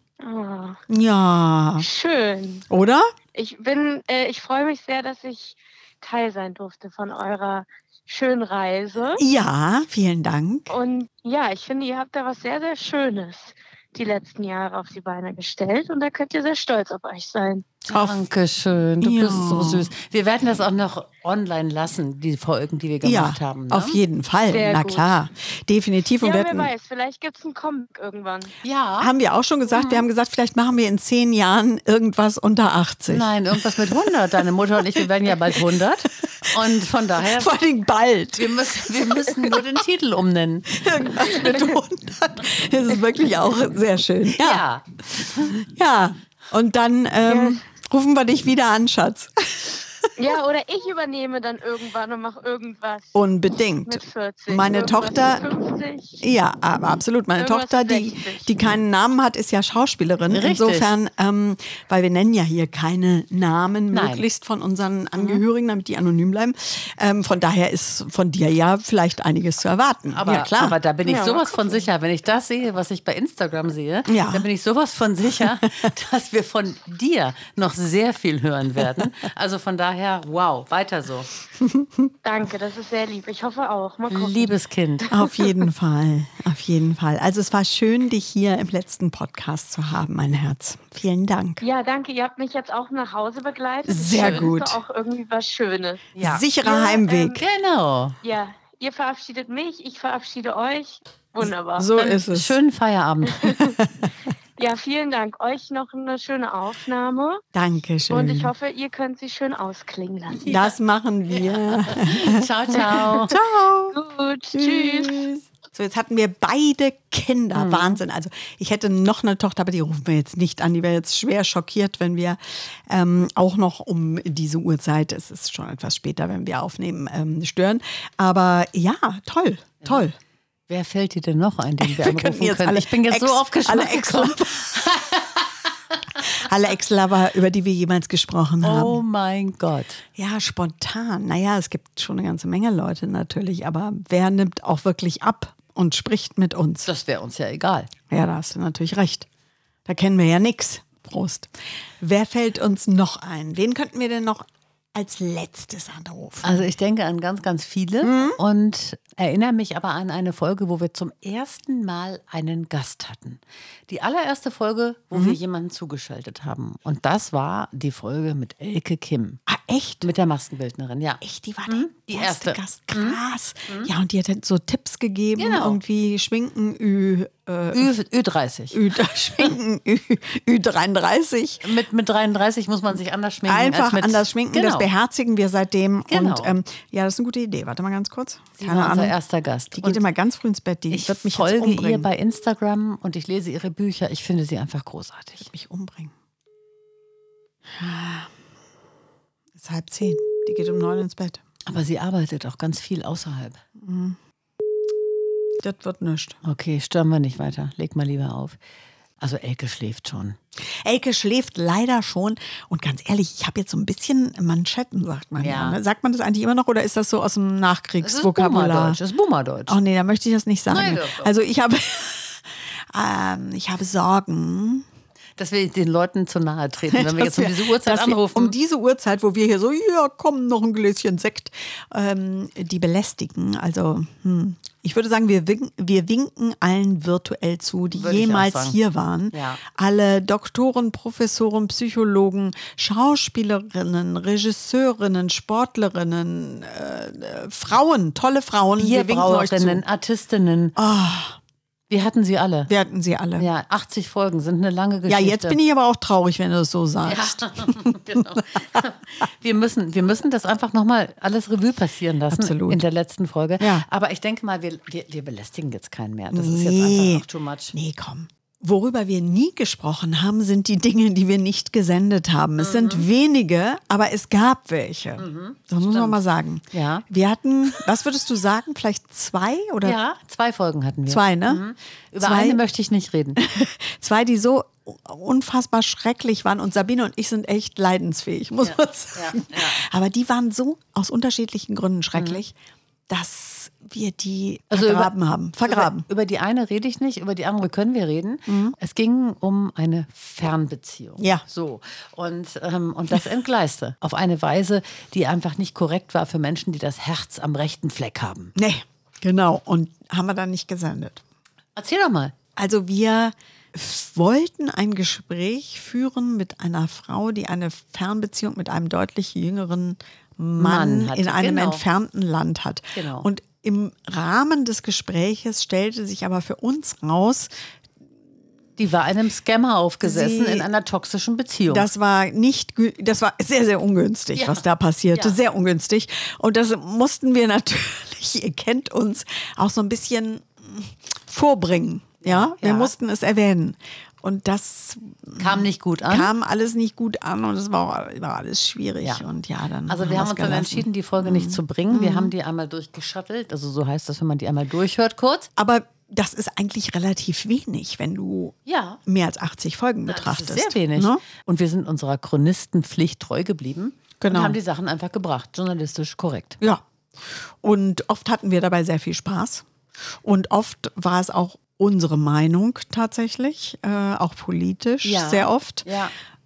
Ah, Ja, Oh, schön. oder? Ich bin, äh, ich freue mich sehr, dass ich Teil sein durfte von eurer schönen Reise. Ja, vielen Dank. Und ja, ich finde, ihr habt da was sehr, sehr Schönes die letzten Jahre auf die Beine gestellt und da könnt ihr sehr stolz auf euch sein. Auf- Dankeschön, du Ja. bist so süß. Wir werden das auch noch online lassen, die Folgen, die wir Ja, gemacht haben. Ne? auf jeden Fall. Sehr Na gut. klar, definitiv. Und Ja, wir wer hatten- weiß, vielleicht gibt es einen Comic irgendwann. Ja. haben wir auch schon gesagt, Mhm. wir haben gesagt, vielleicht machen wir in zehn Jahren irgendwas unter 80. Nein, irgendwas mit 100. Deine Mutter und ich, wir werden ja bald 100. Und von daher, Vor allem bald. wir müssen, wir müssen nur den Titel umnennen. Irgendwas mit 100. Das ist wirklich auch sehr schön. Ja. Ja. Ja. Und dann ähm, rufen wir dich wieder an, Schatz. Ja, oder ich übernehme dann irgendwann und mache irgendwas Unbedingt. mit ne? 40. Meine irgendwas Tochter- Mit 50. Ja, aber absolut. Meine Irgendwas Tochter, die, 60. die keinen Namen hat, ist ja Schauspielerin. Richtig. Insofern, ähm, weil wir nennen ja hier keine Namen, Nein. Mhm. möglichst von unseren Angehörigen, damit die anonym bleiben. Ähm, von daher ist von dir ja vielleicht einiges zu erwarten. Aber, ja, klar. aber da bin ich Ja, mal sowas von sicher. Wenn ich das sehe, was ich bei Instagram sehe, Ja. dann bin ich sowas von sicher, dass wir von dir noch sehr viel hören werden. Also von daher, wow, weiter so. Danke, das ist sehr lieb. Ich hoffe auch. Mal gucken. Liebes Kind. Auf jeden Fall, auf jeden Fall. Also es war schön, dich hier im letzten Podcast zu haben, mein Herz. Vielen Dank. Ja, danke. Ihr habt mich jetzt auch nach Hause begleitet. Sehr das gut. Ist doch auch irgendwie was Schönes. Sicherer ähm, Heimweg. Genau. Ja, ihr verabschiedet mich, ich verabschiede euch. Wunderbar. so ist es. Schönen Feierabend. Ja, vielen Dank. Euch noch eine schöne Aufnahme Dankeschön. und ich hoffe, ihr könnt sie schön ausklingen lassen. das machen wir. ciao, ciao. Ciao. Gut, tschüss. Mhm. So, jetzt hatten wir beide Kinder. Wahnsinn. Also ich hätte noch eine Tochter, aber die rufen wir jetzt nicht an. Die wäre jetzt schwer schockiert, wenn wir ähm, auch noch um diese Uhrzeit, es ist schon etwas später, wenn wir aufnehmen, ähm, stören. Aber ja, toll, toll. Wer fällt dir denn noch ein, den wir, anrufen können? alle ich bin jetzt Ex- so aufgeschmissen. Alle Ex-Lover. alle Ex-Lover, über die wir jemals gesprochen Oh haben. mein Gott. Ja, spontan. Naja, es gibt schon eine ganze Menge Leute natürlich, aber wer nimmt auch wirklich ab und spricht mit uns? Das wäre uns ja egal. Ja, da hast du natürlich recht. Da kennen wir ja nichts. Prost. Wer fällt uns noch ein? Wen könnten wir denn noch als letztes anrufen? Also ich denke an ganz, ganz viele Mhm. und erinnere mich aber an eine Folge, wo wir zum ersten Mal einen Gast hatten. Die allererste Mhm. Folge, wo wir jemanden zugeschaltet haben. Und das war die Folge mit Elke Kim. Ah, Echt? Mit der Maskenbildnerin, ja. Echt, die war Mhm, der die erste. erste Mhm. Gast. Krass. Ja, und die hat halt so Tipps gegeben, Genau. irgendwie Schminken Ü, äh, Ü, Ü30. Ü, Schminken Ü, Ü33. Mit, mit 33 muss man sich anders schminken. Einfach als mit, anders schminken, genau. das beherzigen wir seitdem. Genau. Und ähm, ja, das ist eine gute Idee. Warte mal ganz kurz. Sie war unser erster Gast. Die Und geht immer ganz früh ins Bett. Die ich wird mich jetzt folge umbringen. ihr bei Instagram und ich lese ihre Bücher. Ich finde sie einfach großartig. mich umbringen. Ah. Es ist halb zehn. Die geht um neun ins Bett. Mhm. Aber sie arbeitet auch ganz viel außerhalb. Das wird nichts. Okay, stören wir nicht weiter. Leg mal lieber auf. Also Elke schläft schon. Elke schläft leider schon. Und ganz ehrlich, ich habe jetzt so ein bisschen Manschetten, sagt man ja. Ja. ne? Sagt man das eigentlich immer noch oder ist das so aus dem Nachkriegsvokabular? Boomerdeutsch. Das ist Boomerdeutsch. Oh nee, da möchte ich das nicht sagen. Nein, doch, doch. also ich habe, ähm, ich habe Sorgen, Dass wir den Leuten zu nahe treten, wenn wir dass jetzt um diese Uhrzeit dass wir anrufen. Um diese Uhrzeit, wo wir hier so, ja, komm, noch ein Gläschen Sekt, ähm, die belästigen. Also, hm. ich würde sagen, wir, wink, wir winken allen virtuell zu, die Würde ich auch jemals sagen. hier waren. Ja. Alle Doktoren, Professoren, Psychologen, Schauspielerinnen, Regisseurinnen, Sportlerinnen, äh, äh, Frauen, tolle Frauen. Wir winken euch zu. Bierbrauerinnen, Artistinnen. Ah. Wir hatten sie alle. Wir hatten sie alle. Ja, 80 Folgen sind eine lange Ja, Geschichte. jetzt bin ich aber auch traurig, wenn du es so sagst. Ja, genau. wir, müssen, wir müssen das einfach nochmal alles Revue passieren lassen Absolut. in der letzten Folge. Ja. Aber ich denke mal, wir, wir, wir belästigen jetzt keinen mehr. Das ist Nee. jetzt einfach auch too much. Nee, komm. Worüber wir nie gesprochen haben, sind die Dinge, die wir nicht gesendet haben. Es Mhm. sind wenige, aber es gab welche. Das muss man mal sagen. Ja. Wir hatten, was würdest du sagen, vielleicht zwei oder Ja, zwei Folgen hatten wir. Mhm. zwei, ne? Über Zwei- eine möchte ich nicht reden. Zwei, die so unfassbar schrecklich waren. Und Sabine und ich sind echt leidensfähig, muss man sagen. Aber die waren so aus unterschiedlichen Gründen schrecklich, dass wir Mhm. die Also über- vergraben haben. Vergraben. Mhm. Über, über die eine rede ich nicht, über die andere können wir reden. Es ging um eine Fernbeziehung. Ja. So. Und, ähm, und das entgleiste. Auf eine Weise, die einfach nicht korrekt war für Menschen, die das Herz am rechten Fleck haben. nee, genau. Und haben wir dann nicht gesendet. Erzähl doch mal. Also wir f- wollten ein Gespräch führen mit einer Frau, die eine Fernbeziehung mit einem deutlich jüngeren Mann, Mann hatte, in einem genau. entfernten Land hat. Genau. Und im Rahmen des Gespräches stellte sich aber für uns raus, Die war einem Scammer aufgesessen Sie- in einer toxischen Beziehung. das war nicht, gü- das war sehr, sehr ungünstig, Ja. was da passierte, Ja. sehr ungünstig. Und das mussten wir natürlich, ihr kennt uns, auch so ein bisschen vorbringen. Ja, wir Ja. mussten es erwähnen. Und das kam nicht gut an. kam alles nicht gut an und es war, war alles schwierig. Ja. Und ja, dann also wir haben uns wir's dann gelassen. Mhm. entschieden, die Folge nicht zu bringen. Wir haben die einmal durchgeschattelt. Also so heißt das, wenn man die einmal durchhört kurz. Aber das ist eigentlich relativ wenig, wenn du Ja. mehr als 80 Folgen Das betrachtest. ist sehr wenig. ne? Und wir sind unserer Chronistenpflicht treu geblieben Genau. und haben die Sachen einfach gebracht, journalistisch korrekt. Ja. Und oft hatten wir dabei sehr viel Spaß. Und oft war es auch unsere Meinung tatsächlich, äh, auch politisch, Ja. sehr oft. Ja.